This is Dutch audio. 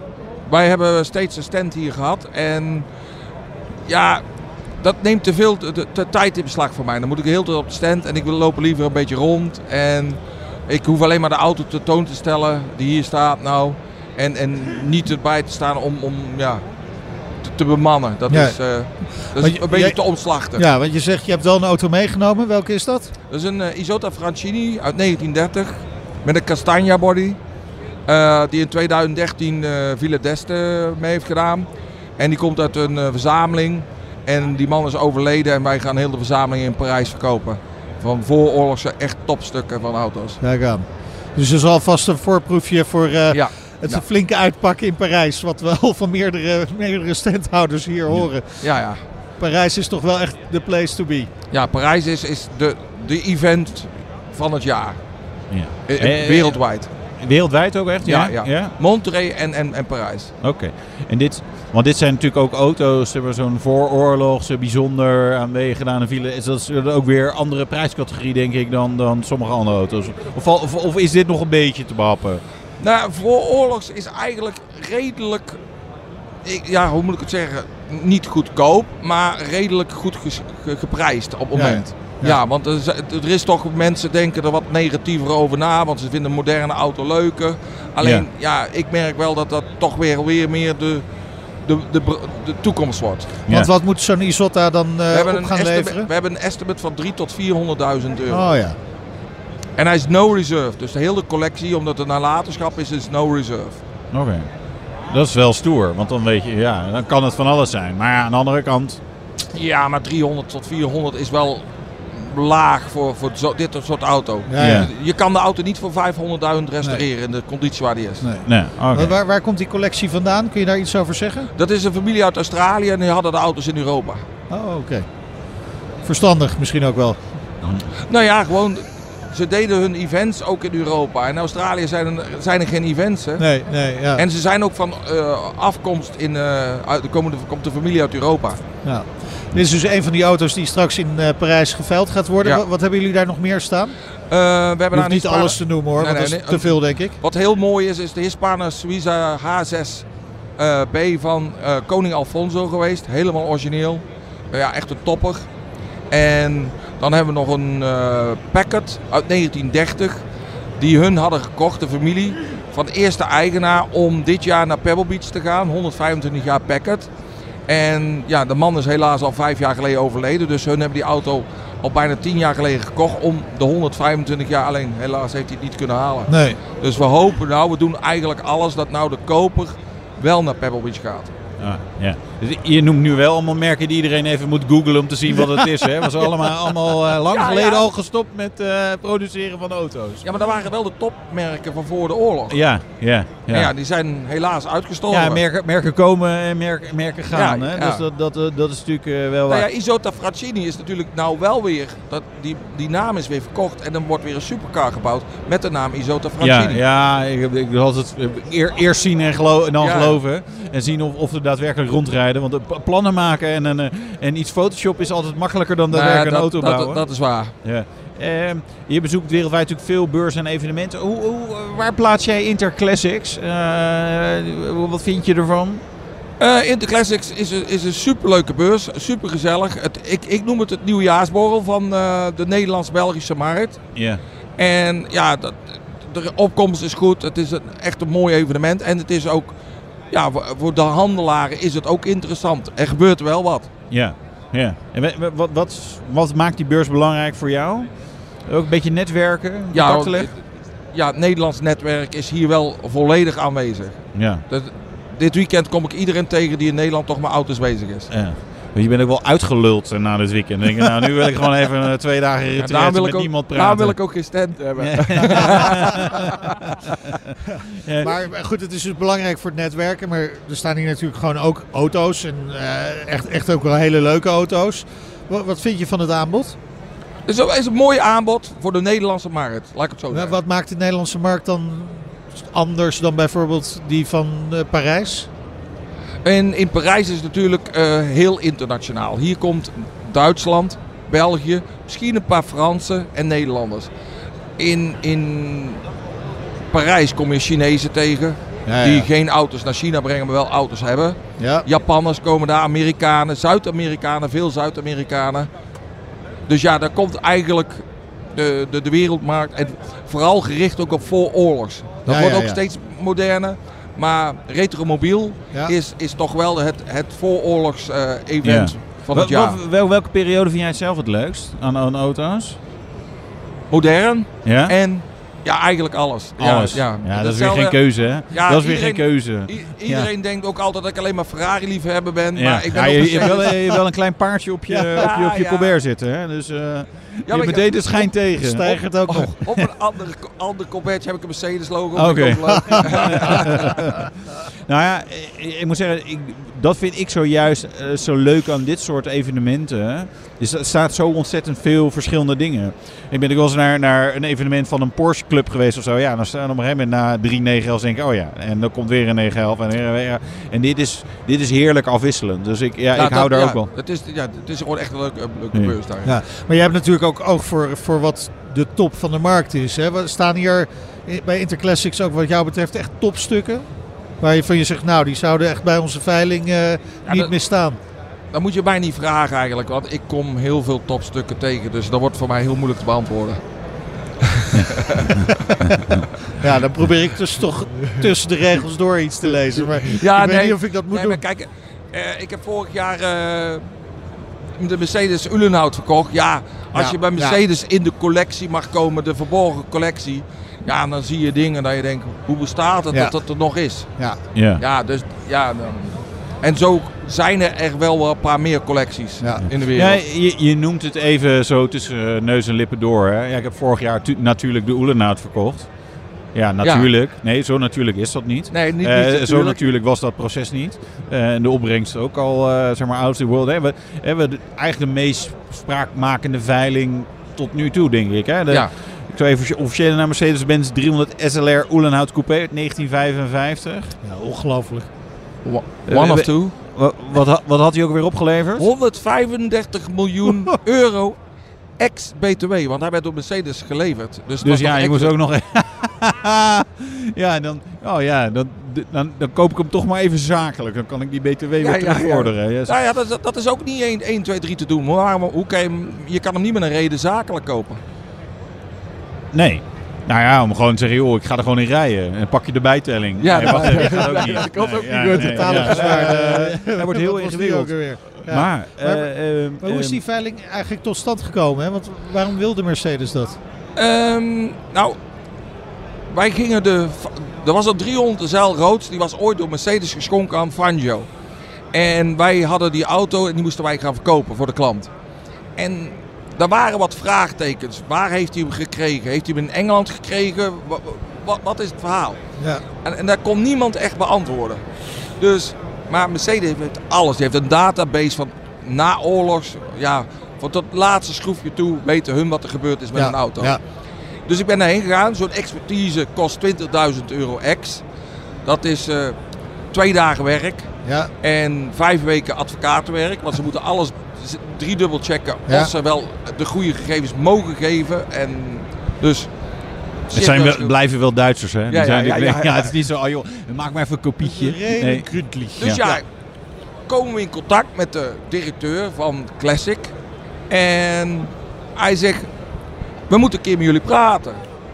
Wij hebben steeds een stand hier gehad. En ja, dat neemt te veel de tijd in beslag voor mij. Dan moet ik heel tijd op de stand en ik wil lopen liever een beetje rond. En ik hoef alleen maar de auto tentoon te stellen die hier staat nou. En, en niet erbij te staan om, om ja, te, te bemannen. Dat Ja. is, eh, dat is je- een beetje jij- te omslachtig. Ja, want je zegt je hebt wel een auto meegenomen. Welke is dat? Dat is een eh, Isota Francini uit 1930 met een Castagna body. eh, die in 2013 eh Villa d'Este mee heeft gedaan. En die komt uit een verzameling. En die man is overleden en wij gaan heel de verzameling in Parijs verkopen. Van vooroorlogse echt topstukken van auto's. Kijk aan. Dus er is alvast een voorproefje voor Ja, het ja. flinke uitpakken in Parijs. Wat we al van meerdere, meerdere standhouders hier horen. ja, ja. Parijs is toch wel echt de place to be. ja Parijs is, is de, de event van het jaar. Ja. Eh, eh, Eh, wereldwijd. Wereldwijd ook echt? Ja, Ja. ja. Monterey en, en, en Parijs. Oké. En dit, want dit zijn natuurlijk ook auto's, hebben zo'n vooroorlogse, bijzonder aan gedaan vielen. Is dat is ook weer andere prijscategorie, denk ik, dan, dan sommige andere auto's? Of, of, of is dit nog een beetje te behappen? Nou, vooroorlogs is eigenlijk redelijk, ik, ja, hoe moet ik het zeggen, niet goedkoop, maar redelijk goed geprijsd op het moment. ja. Ja, want er is, er is toch, mensen denken er wat negatiever over na, want ze vinden moderne auto leuker. Alleen, ja, ik merk wel dat dat toch weer, weer meer de, de, de, de toekomst wordt. Want wat moet zo'n Isotta dan eh, we, hebben op gaan leveren? we hebben een estimate van 3 tot 400.000 euro. Oh ja. En hij is no reserve, dus de hele collectie, omdat het nalatenschap is, is no reserve. Oké. Dat is wel stoer, want dan weet je, ja, dan kan het van alles zijn. Maar ja, aan de andere kant, Ja, maar 300 tot 400 is wel laag voor, voor zo, dit soort auto. Ja. Je kan de auto niet voor 500.000 restaureren in de conditie waar die is. Nee. nee, oké. Waar, waar komt die collectie vandaan? Kun je daar iets over zeggen? Dat is een familie uit Australië en die hadden de auto's in Europa. Oh, oké. Verstandig misschien ook wel. Nou ja, gewoon, ze deden hun events ook in Europa. In Australië zijn er, zijn er geen events. Hè? Nee, nee, ja. En ze zijn ook van eh, afkomst in, eh, uit, komen, komt de familie uit Europa. ja. Dit is dus een van die auto's die straks in eh, Parijs geveild gaat worden. Ja. Wat, wat hebben jullie daar nog meer staan? We hebben daar niet Hispana- alles te noemen hoor, Nee, want nee, dat is nee, te veel denk ik. Wat heel mooi is, is de Hispana Suiza H6 eh, B van koning Alfonso geweest. Helemaal origineel. Ja, echt een topper. En dan hebben we nog een eh Packard uit 1930. Die hun hadden gekocht, de familie. Van de eerste eigenaar om dit jaar naar Pebble Beach te gaan. 125 jaar Packard. En ja, de man is helaas al vijf jaar geleden overleden. Dus hun hebben die auto al bijna tien jaar geleden gekocht om de 125 jaar. Alleen helaas heeft hij het niet kunnen halen. Nee. Dus we hopen nou, we doen eigenlijk alles dat nou de koper wel naar Pebble Beach gaat. Ah, ja. Dus je noemt nu wel allemaal merken die iedereen even moet googlen om te zien wat het is. Hè? Was allemaal, allemaal eh, lang Ja, geleden ja. al gestopt met eh, produceren van auto's. Ja, maar dat waren wel de topmerken van voor de oorlog. Ja, ja, ja. Ja, die zijn helaas uitgestorven. Ja, merken, merken komen en merken, merken gaan. Hè? Dus dat, dat, eh, dat is natuurlijk wel Nou waar. ja, Isota Fraccini is natuurlijk nou wel weer, dat, die, die naam is weer verkocht en dan wordt weer een supercar gebouwd met de naam Isota Ja, Fraccini. ja ik, ik eh, eer, eerst zien en, gelo en dan geloven. En zien of, of we daadwerkelijk rondrijden. Want eh, plannen maken en, eh, en iets Photoshop is altijd makkelijker dan Nou, daadwerkelijk een auto bouwen. dat, dat is waar. Ja. Ehm, je bezoekt wereldwijd natuurlijk veel beurzen en evenementen. Hoe, hoe, waar plaats jij Interclassics? Eh wat vind je ervan? Eh Interclassics is een, is een superleuke beurs, super gezellig. Het, ik, ik noem het het nieuwjaarsborrel van eh, de Nederlands-Belgische markt. Ja. En ja, dat, de opkomst is goed. Het is een, echt een mooi evenement. En het is ook, ja, voor, de handelaren is het ook interessant. Er gebeurt wel wat. Ja. ja. En wa- wa- wat, wat, wat maakt die beurs belangrijk voor jou? Ook een beetje netwerken, Ja, contacten ja, het Nederlands netwerk is hier wel volledig aanwezig. Ja. Dat, dit weekend kom ik iedereen tegen die in Nederland toch met auto's bezig is. ja. Je bent ook wel uitgeluld eh, na dit weekend. Denk je, nou, nu wil ik gewoon even eh, twee dagen Ja, wil met ook, niemand daarom praten. wil ik ook geen stand hebben. Ja. Maar goed, het is dus belangrijk voor het netwerken. Maar er staan hier natuurlijk gewoon ook auto's. En eh, echt, echt ook wel hele leuke auto's. Wat, wat vind je van het aanbod? Dat is een mooi aanbod voor de Nederlandse markt. Laat ik het zo Wat- zeggen. Wat maakt de Nederlandse markt dan anders dan bijvoorbeeld die van eh, Parijs? En in Parijs is het natuurlijk eh, heel internationaal. Hier komt Duitsland, België, misschien een paar Fransen en Nederlanders. In, in Parijs kom je Chinezen tegen Ja, die geen auto's naar China brengen, maar wel auto's hebben. ja. Japanners komen daar, Amerikanen, Zuid-Amerikanen, veel Zuid-Amerikanen. Dus ja, daar komt eigenlijk de, de, de wereldmarkt. En vooral gericht ook op vooroorlogs. Dat wordt ook steeds moderner. Maar retromobiel Ja. is, is toch wel het, het vooroorlogs eh, event Ja. van het jaar. wel- wel- welke periode vind jij het zelf het leukst aan, aan auto's? Modern Ja? en ja, eigenlijk alles. Alles. Ja, Ja, dat is weer geen keuze, hè? Ja, dat is weer iedereen- geen keuze. Iedereen denkt ook altijd dat ik alleen maar Ferrari liefhebber ben. Ja. Maar ik ben Ja, ook je, je hebt wel, je hebt wel een klein paardje op je, Ja. op je, op je Ja, Colbert zitten, hè? Dus eh je meteen de schijn tegen. Stijgert ook nog. Op een andere, ander Corvette heb ik een Mercedes logo. Oké. Nou ja, ik, ik moet zeggen, ik, dat vind ik zojuist eh, zo leuk aan dit soort evenementen. Dus er staat zo ontzettend veel verschillende dingen. Ik ben ook wel eens naar, naar een evenement van een Porsche Club geweest of zo. Ja, dan staan op een gegeven moment na drie 911 denk ik, oh ja, en dan komt weer een 911. En, weer- weer- en dit, is, dit is heerlijk afwisselend. Dus ik, ja, Ja, ik hou dat- daar ja, ook wel. Het is, ja, het is gewoon echt een leuke, beurs daar. Ja, maar jij hebt natuurlijk ook oog voor, voor wat de top van de markt is. Hè? Wat- Staan hier i- bij Interclassics ook wat jou betreft echt topstukken? Waar je van je zegt, nou die zouden echt bij onze veiling eh, niet dat- meer staan. Dat moet je mij niet vragen eigenlijk, want ik kom heel veel topstukken tegen. Dus dat wordt voor mij heel moeilijk te beantwoorden. Ja, dan probeer ik dus toch tussen de regels door iets te lezen. Maar Ja, ik weet nee. niet of ik dat moet Nee, doen. maar kijk, eh, ik heb vorig jaar eh, de Mercedes Ulenhout verkocht. Ja, als Ja, je bij ja. Mercedes in de collectie mag komen, de verborgen collectie. Ja, dan zie je dingen dat je denkt, hoe bestaat het Ja. dat dat er nog is? Ja. Ja. Ja, dus ja. Dan, en zo zijn er echt wel een paar meer collecties Ja. in de Ja, wereld. je, je noemt het even zo tussen eh, neus en lippen door. Hè? Ja, ik heb vorig jaar tu- natuurlijk de Oelenaut verkocht. Ja, natuurlijk. Nee, zo natuurlijk is dat niet. Nee, niet, Eh, niet zo natuurlijk. natuurlijk was dat proces niet. Eh, en de opbrengst ook al, eh, zeg maar, out of the world. Hè. We hebben de- eigenlijk de meest spraakmakende veiling tot nu toe, denk ik. Hè. De, Ja. Ik zou even officiële naar Mercedes-Benz 300 SLR Oelenhout Coupé uit 1955. Ja, ongelooflijk. One of two. Wat, wat, wat had hij ook weer opgeleverd? 135 miljoen euro ex-BTW. Want hij werd door Mercedes geleverd. Dus, Dus ja, je moest ook nog. ja, dan, oh ja, dan, dan, dan koop ik hem toch maar even zakelijk. Dan kan ik die BTW weer Ja, ja, terugvorderen. Ja, Nou ja, dat, dat- is ook niet 1, 1 2, 3 te doen. Maar waarom- hoe kan je, kan hem niet met een reden zakelijk kopen. Nee. Nou ja, om gewoon te zeggen, joh, ik ga er gewoon in rijden. En pak je de bijtelling. Ja, nee, nou, wacht even, dat gaat ook niet. dat komt ook niet goed. nee, ja. wordt heel ingewikkeld. Ook alweer? Ja. Maar, Maar- eh, eh, Maar hoe is eh, die veiling eigenlijk tot stand gekomen? Hè? Want waarom wilde Mercedes dat? Ehm, nou, wij gingen de... Er was een 300 zeil roods. Die was ooit door Mercedes geschonken aan Fangio. En wij hadden die auto en die moesten wij gaan verkopen voor de klant. En daar waren wat vraagtekens. Waar heeft hij hem gekregen? Heeft hij hem in Engeland gekregen? Wat, wat, wat is het verhaal? Ja. En, en daar kon niemand echt beantwoorden. Dus, maar Mercedes heeft alles. Die heeft een database van naoorlogs. Ja, van tot het laatste schroefje toe weten hun wat er gebeurd is met ja. een auto. Ja. Dus ik ben daarheen gegaan. Zo'n expertise kost 20.000 euro ex. Dat is eh, twee dagen werk Ja. en vijf weken advocatenwerk. Want ze moeten alles driedubbel checken of ze wel de goede gegevens mogen geven. En dus... het zijn wel, blijven wel Duitsers, hè? Die ja, zijn ja, natuurlijk- ja, ja. het is niet zo, oh joh, maak maar even een kopietje. Nee. Dus ja. Ja. komen we in contact met de directeur van Classic. En hij zegt, we moeten een keer met jullie praten.